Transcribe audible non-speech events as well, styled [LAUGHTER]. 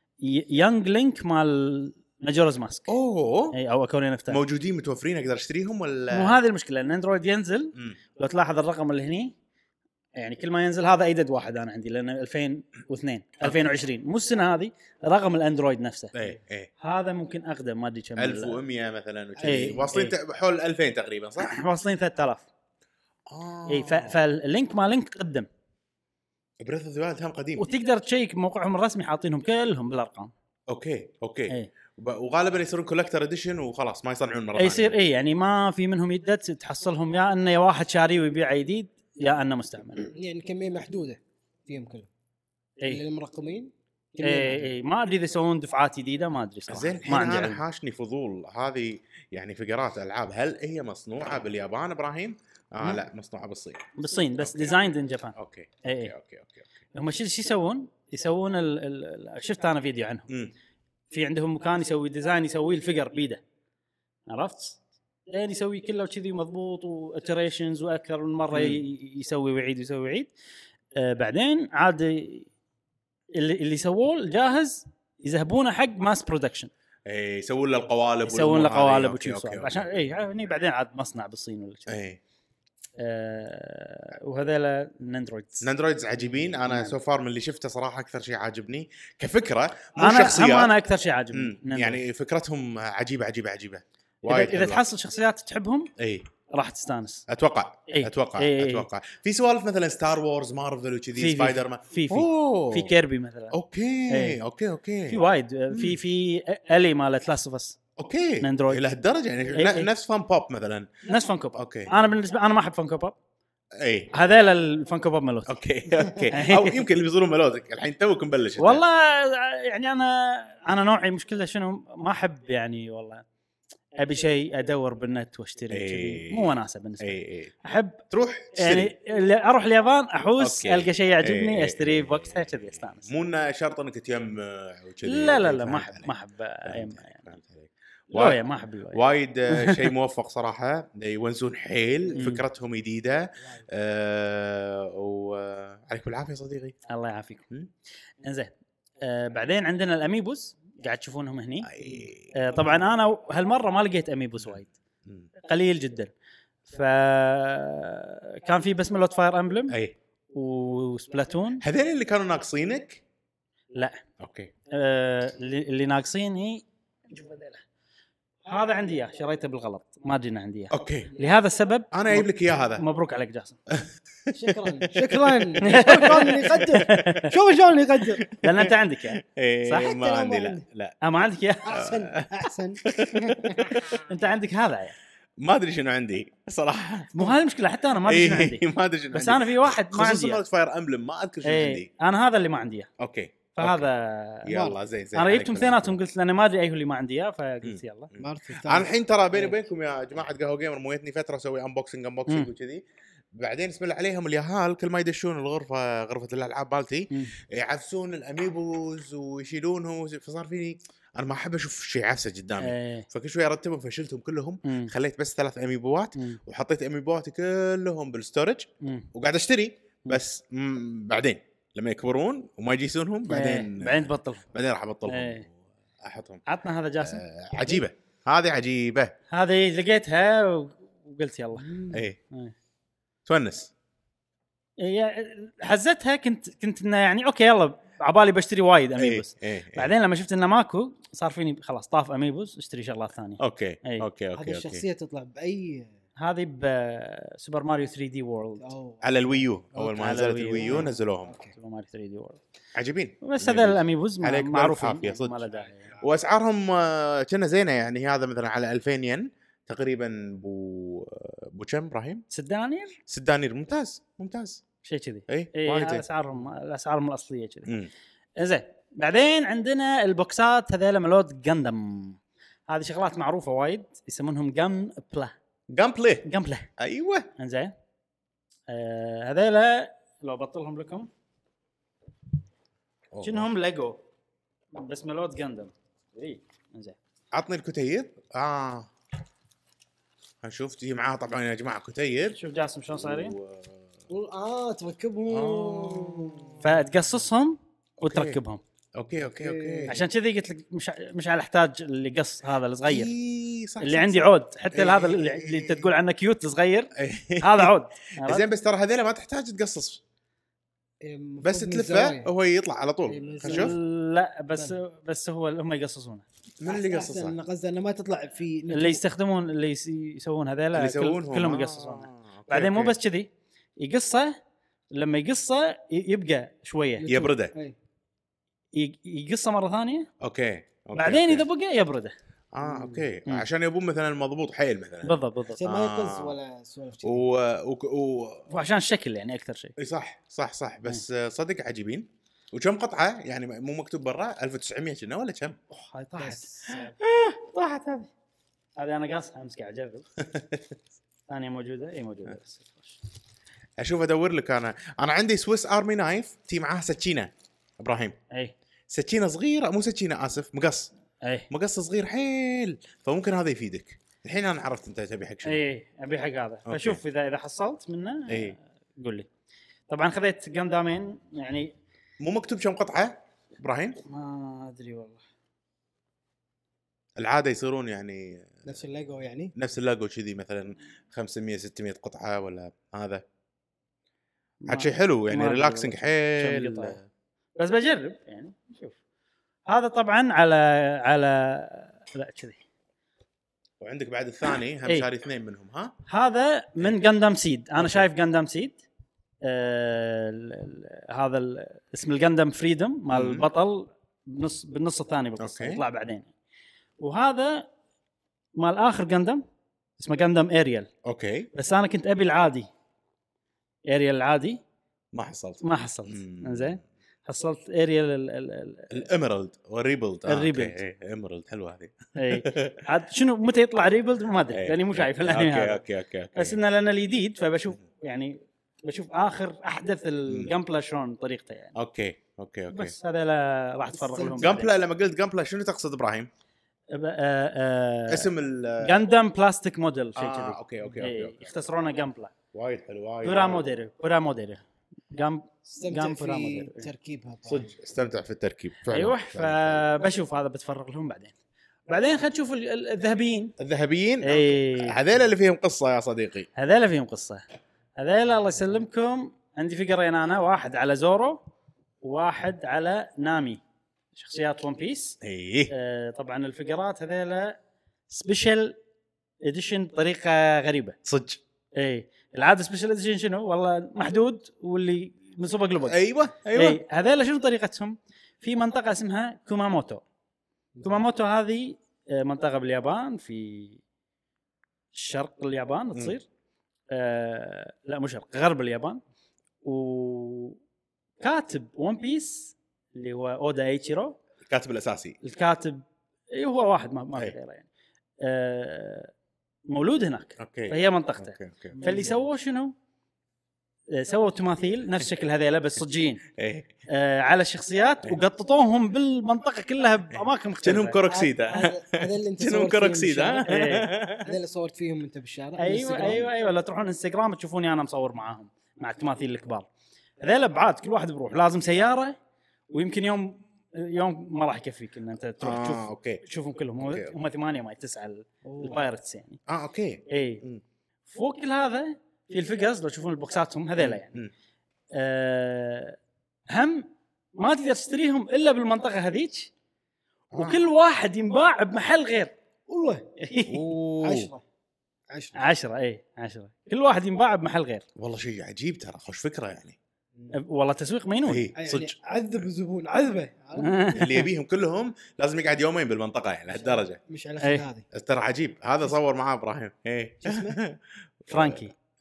ي- يونج لينك مال إيه، ماجورز ماسك اوه اي او اكورين اوف تايم موجودين متوفرين اقدر اشتريهم مو ولا هذه المشكله ان اندرويد ينزل مم. لو تلاحظ الرقم اللي هني يعني كل ما ينزل هذا ايدد واحد انا عندي لان 2002 2020 مو السنه هذه رقم الاندرويد نفسه اي اي هذا ممكن اقدم ما ادري كم 1100 مثلا وكذي إيه، واصلين إيه. تق- حول 2000 تقريبا صح؟ واصلين 3000 آه. اي ف- فاللينك ما لينك قدم بريث اوف ذا هم قديم وتقدر تشيك موقعهم الرسمي حاطينهم كلهم بالارقام اوكي اوكي اي وب- وغالبا يصيرون كولكتر اديشن وخلاص ما يصنعون مره أي يصير اي يعني ما في منهم يدد تحصلهم يا انه يا واحد شاريه ويبيعه جديد يا انه مستعمل يعني كميه محدوده فيهم كلهم اي للمرقمين كمية اي محدودة. اي ما ادري اذا يسوون دفعات جديده ما ادري صراحه زين ما الحين عندي انا علم. حاشني فضول هذه يعني فقرات العاب هل هي مصنوعه باليابان ابراهيم؟ اه مم. لا مصنوعه بالصين بالصين بس أوكي. ديزايند ان جابان اوكي إيه. اوكي اوكي اوكي هم شو شو يسوون؟ يسوون ال ال ال- شفت انا فيديو عنهم مم. في عندهم مكان يسوي ديزاين يسوي الفقر بيده عرفت؟ لين يسوي كله وكذي مضبوط واتريشنز واكثر من مره مم. ي- يسوي ويعيد يسوي ويعيد آه بعدين عاد ي- اللي اللي سووه الجاهز يذهبونه حق ماس برودكشن اي إيه، يسوون له القوالب يسوون له والأمور هذه. قوالب أوكي، وكذي أوكي، سوالف. أوكي. إيه. عشان اي هني بعدين عاد مصنع بالصين ولا كذي اي آه وهذول الاندرويدز الاندرويدز عجيبين انا نعم. سو فار من اللي شفته صراحه اكثر شيء عاجبني كفكره مو انا هم شخصيات انا اكثر شيء عاجبني مم. الأندرويد. يعني فكرتهم عجيبه عجيبه عجيبه اذا, وايد إذا حلوة. إيه، تحصل شخصيات تحبهم اي راح تستانس إيه. اتوقع إي. اتوقع إي. اتوقع في سوالف مثلا ستار وورز مارفل في- وكذي في- سبايدر مان في في أوه. في كيربي مثلا اوكي إي. اوكي اوكي في وايد في في الي مالت لاست اوف اس اوكي من إيه، أندرويد. الى هالدرجه يعني إي، ن- إي. نفس فان بوب مثلا ناس فانكو باب اوكي انا بالنسبه انا ما احب فانكو باب اي هذيل الفانكو باب مالوت [LAUGHS] اوكي اوكي او يمكن اللي بيصيرون ملوتك الحين توك مبلش أنت. والله يعني انا انا نوعي مشكله شنو ما احب يعني والله ابي شيء ادور بالنت واشتري إي. كذي. مو وناسه بالنسبه لي اي اي احب إيه. تروح تشتري يعني اللي اروح اليابان احوس أوكي. القى شيء يعجبني إي. اشتريه بوقتها كذي استانس إيه، مو انه شرط انك تجمع وكذي لا لا لا فهمت ما احب عليك. فهمت ما احب أيما يعني. عليك، فهمت عليك. لويا ما احب اللويا [LAUGHS] وايد آه، شيء موفق صراحه يونسون حيل مم. فكرتهم جديده آه، وعليكم العافيه صديقي الله يعافيكم مم. انزين آه بعدين عندنا الاميبوس قاعد تشوفونهم هني أي. آه طبعا انا هالمره ما لقيت اميبوس وايد مم. قليل جدا ف كان في بس ملوت فاير امبلم اي وسبلاتون هذين اللي كانوا ناقصينك لا اوكي آه اللي اللي ناقصين هي هذا عندي اياه شريته بالغلط ما ادري إنه عندي اياه اوكي لهذا السبب انا جايب لك اياه هذا مبروك عليك جاسم شكرا شكرا شلون اللي يقدر شوف شلون اللي يقدر لان انت عندك يعني إيه، صح؟ ما حتى لو عندي ما لا عندي. لا آه ما عندك اياه احسن آه. [LAUGHS] احسن انت عندك هذا يعني ما ادري شنو عندي صراحه مو هذه المشكله حتى انا ما ادري شنو إيه، عندي ما ادري شنو بس عندي. انا في واحد ما خصوصا عندي إياه. مالت فاير امبلم ما اذكر شنو ايه عندي انا هذا اللي ما عندي اياه اوكي أوكي. فهذا يلا زين زين انا عليك جبتهم بالعافية. اثنيناتهم قلت لان ما ادري اي هو اللي ما عندي اياه فقلت مم. يلا طيب. مارت الثاني. انا الحين ترى بيني إيه. وبينكم يا جماعه قهوه جيمر مويتني فتره اسوي انبوكسنج انبوكسنج مم. وكذي بعدين اسم الله عليهم اليهال كل ما يدشون الغرفه غرفه الالعاب مالتي مم. يعفسون الاميبوز ويشيلونهم فصار فيني انا ما احب اشوف شيء عفسه قدامي إيه. فكل شوي ارتبهم فشلتهم كلهم مم. خليت بس ثلاث اميبوات مم. وحطيت اميبواتي كلهم بالستورج مم. وقاعد اشتري بس مم، بعدين لما يكبرون وما يجيسونهم بعدين إيه. بعدين تبطل بعدين راح ابطلهم إيه. احطهم عطنا هذا جاسم آه، عجيبه هذه عجيبه هذه لقيتها و- وقلت يلا ايه إيه. تونس هي حزتها كنت كنت انه يعني اوكي يلا عبالي بشتري وايد اميبوس إيه، إيه، إيه. بعدين لما شفت انه ماكو صار فيني خلاص طاف اميبوس اشتري شغلات ثانيه اوكي إيه. اوكي اوكي هذه اوكي الشخصيه تطلع باي هذه بسوبر ماريو 3 دي وورلد أو- على الويو اول ما على نزلت الويو. الويو نزلوهم أوكي. سوبر ماريو 3 دي وورلد عجيبين بس هذا الاميبوز ما- عليك معروفين يعني بالعافية، صدق. ما له داعي واسعارهم آه، كنا زينه يعني هذا مثلا على 2000 ين تقريبا بو بو كم ابراهيم؟ ست دنانير ست دنانير ممتاز ممتاز شيء كذي اي اي وايد إيه. هذا زين. اسعارهم اسعارهم الاصليه كذي مم. زين بعدين عندنا البوكسات هذول ملود جندم هذه شغلات معروفه وايد يسمونهم جن بلا جام بلاي جن بلا ايوه انزين آه هذيلا لو بطلهم لكم شنهم ليجو بس ملود جندم اي انزين عطني الكتيب اه هنشوف تجي معاه طبعا يا جماعه كتيب شوف جاسم شلون صايرين اه تركبهم آه. فتقصصهم وتركبهم اوكي اوكي اوكي عشان كذي قلت لك مش مش على احتاج اللي قص هذا الصغير إيه، صح، اللي صح، عندي صح. عود حتى إيه. هذا اللي اللي انت تقول عنه كيوت صغير إيه. هذا عود زين بس ترى هذيلا ما تحتاج تقصص إيه، المفروض بس من تلفه الزوايا. هو يطلع على إيه، طول من خلينا نشوف لا بس بس هو اللي هم يقصصونه من اللي أحسن- قصصها أنا قصدي انه ما تطلع في اللي يستخدمون اللي يس- يسوون هذول اللي يسوونهم كلهم آه، يقصصونه أوكي، بعدين مو أوكي. بس كذي يقصه لما يقصه ي- يبقى شويه يبرده إي. ي- يقصه مره ثانيه اوكي أوكي، بعدين أوكي. اذا بقى [LAUGHS] يبرده اه اوكي مم. عشان يبون مثلا مضبوط حيل مثلا بالضبط بالضبط عشان ما آه. يقز ولا سوالف كذي. و... و... و... وعشان الشكل يعني اكثر شيء إي صح صح صح بس آه، صدق عجيبين وكم قطعه يعني مو مكتوب برا 1900 كنا ولا كم؟ أوه، هاي طاحت بس آه، طاحت هذه هذه انا قاصها امسك قاعد [LAUGHS] اجرب ثانيه موجوده اي موجوده آه. بس اشوف ادور لك انا انا عندي سويس ارمي نايف تي معاها سكينه ابراهيم اي سكينه صغيره مو سكينه اسف مقص اي مقص صغير حيل فممكن هذا يفيدك الحين انا عرفت انت تبي حق شنو اي ابي حق هذا أوكي. فشوف اذا اذا حصلت منه إي. قول لي طبعا خذيت قندامين يعني مو مكتوب كم قطعه ابراهيم ما ادري والله العاده يصيرون يعني نفس الليجو يعني نفس اللاجو كذي مثلا 500 600 قطعه ولا هذا ما- عاد شيء حلو يعني ما أدري ريلاكسنج كم حيل قطعة. بس بجرب يعني شوف هذا طبعا على على لا كذي وعندك بعد الثاني هم إي. شاري اثنين منهم ها هذا من يعني جندام سيد انا شايف جندام سيد آه ال- ال- هذا ال- اسم الجندام فريدم مال مم. البطل بنص بالنص الثاني بالقصه أوكي. يطلع بعدين وهذا مال اخر جندام اسمه جندام اريال اوكي بس انا كنت ابي العادي اريال العادي ما حصلت ما حصلت مم. زين حصلت اريال ال- ال- ال- الاميرالد والريبلد الريبلد. اميرالد حلوه هذه إيه. اي إيه. عاد شنو متى يطلع ريبلد ما ادري إي. لاني يعني مو شايف الانمي اوكي هذا اوكي اوكي اوكي بس انه لان الجديد فبشوف يعني بشوف اخر احدث الجامبلا شلون طريقته يعني اوكي اوكي اوكي بس هذا لا راح اتفرغ لهم جامبلا لما قلت جامبلا شنو تقصد ابراهيم؟ اسم اسم ال جاندام بلاستيك موديل آه. شيء آه، كذي إيه. اوكي اوكي إي، اوكي اوكي يختصرونه جامبلا وايد حلو وايد برا وايد. موديل برا موديل جام استمتع قام فرامل. يعني. في تركيبها صدق استمتع في التركيب فعلا أيوه، ايوه فعلاً. فبشوف هذا بتفرغ لهم بعدين بعدين خلينا نشوف ال- ال- الذهبيين إيه. الذهبيين إيه. اي هذيلا اللي فيهم قصه يا صديقي هذيلا فيهم قصه هذيلا الله يسلمكم عندي فقرين انا واحد على زورو وواحد على نامي شخصيات ون بيس ايه آه، طبعا الفقرات هذيلا سبيشل اديشن بطريقه غريبه صدق اي العاده سبيشل اديشن شنو والله محدود واللي من صبق لبق ايوه إيه. ايوه اي إيه، هذيلا شنو طريقتهم في منطقه اسمها كوماموتو كوماموتو هذه آه، منطقه باليابان في شرق اليابان تصير آه لا مو شرق غرب اليابان وكاتب ون بيس اللي هو اودا ايتشيرو الكاتب الاساسي الكاتب إي هو واحد ما, ما في أي. غيره يعني آه مولود هناك اوكي إيه. فهي منطقته أيوه. اوكي اوكي فاللي سووه شنو؟ آه، سووا تماثيل نفس شكل هذيلا بس صجيين إيه. آه، على الشخصيات وقططوهم بالمنطقه كلها باماكن كأنهم إيه. مختلفه كروكسيدا هذا هذا [LAUGHS] اللي انت كأنهم صورت فيهم كروكسيدا بالشارع. [LAUGHS] ها؟ إيه. هذا اللي صورت فيهم انت بالشارع ايوه بالإنستغرام. ايوه ايوه لا تروحون انستغرام تشوفوني انا مصور معاهم مع التماثيل الكبار هذيل ابعاد كل واحد بروح لازم سياره ويمكن يوم يوم ما راح يكفيك ان انت تروح آه، تشوف أوكي. تشوفهم كلهم أوكي، أوكي. هم ثمانيه ما تسعه ال- البايرتس يعني اه اوكي اي مم. فوق كل هذا في الفيجرز لو تشوفون البوكساتهم هذيلا يعني مم. آه هم ما تقدر تشتريهم الا بالمنطقه هذيك آه. وكل واحد ينباع بمحل غير [LAUGHS] والله أوه. 10 10 عشرة اي عشرة كل واحد ينباع بمحل غير والله شيء عجيب ترى خوش فكره يعني والله تسويق مجنون اي يعني صدق عذب الزبون [LAUGHS] عذبه عرفت؟ [LAUGHS] اللي يبيهم كلهم لازم يقعد يومين بالمنطقه يعني لهالدرجه مش على إيه. خير هذه ترى عجيب هذا صور معاه ابراهيم ايه شو اسمه؟ فرانكي [LAUGHS]